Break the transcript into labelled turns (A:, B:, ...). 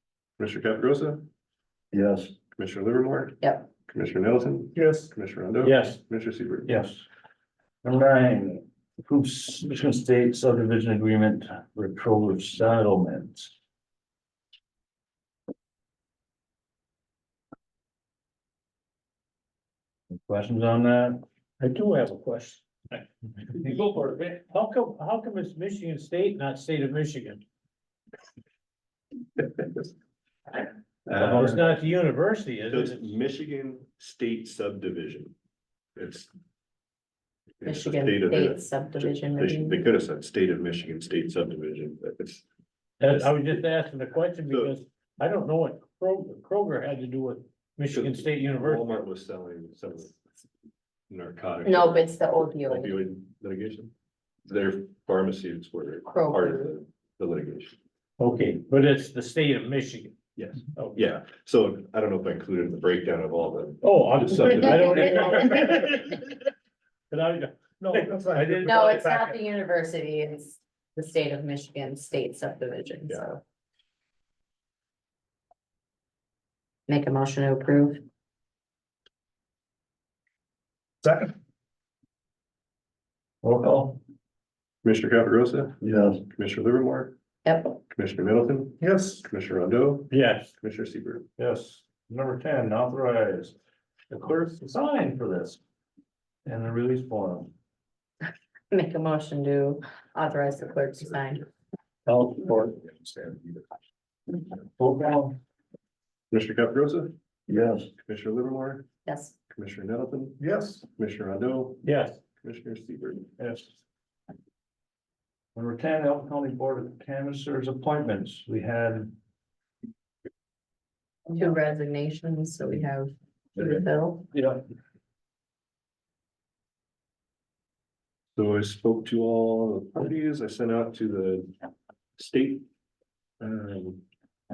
A: Commissioner Caprosa,
B: Yes.
A: Commissioner Livermore.
C: Yep.
A: Commissioner Nelson,
D: yes,
A: Commissioner Rondo.
B: Yes.
A: Commissioner Seaver.
B: Yes. Number nine, approves Michigan State subdivision agreement for Troller settlement. Any Questions on that?
E: I do have a question. You go for it. How come, how come it's Michigan State, not state of Michigan? Well, it's
A: Uh,
E: not the university,
A: so
E: is it?
A: it's Michigan State Subdivision. It's. it's the
C: Michigan
A: state of
C: State
A: the-
C: subdivision.
A: They should-
C: review.
A: they could have said State of Michigan State Subdivision, but it's,
E: That- I was just asking the question
A: So-
E: because I don't know what Kroger, Kroger had to do with Michigan State University.
A: Walmart was selling some narcotic.
C: No, but it's the opioid.
A: Opioid litigation. Their pharmacies were part of
C: Kroger.
A: the- the litigation.
E: Okay, but it's the state of Michigan.
A: Yes.
E: Oh,
A: Yeah, so I don't know if I included in the breakdown of all the.
E: Oh, I'm sorry, I don't. But I,
D: no, that's not.
E: I didn't-
C: No, it's not the university, it's the state of Michigan State subdivision,
A: Yeah.
C: so. Make a motion to approve.
D: Second,
B: Roll call?
A: Commissioner Caprosa,
B: Yes.
A: Commissioner Livermore,
C: Yep,
A: Commissioner Middleton,
D: yes,
A: Commissioner Rondo,
E: yes.
A: Commissioner Seaver.
B: Yes. Number ten, authorize the clerk's sign for this. And the release form.
C: make a motion to authorize the clerk to sign.
B: All support. Roll call?
A: Commissioner Caprosa,
B: Yes.
A: Commissioner Livermore,
C: Yes,
A: Commissioner Middleton,
D: yes,
A: Commissioner Rondo,
E: Yes,
A: Commissioner Seaver.
B: Yes. Number ten, Elton County Board of Canvassers appointments, we had.
C: two resignations, so we have two to fill.
B: Yeah.
A: So I spoke to all the parties, I sent out to the state. Um,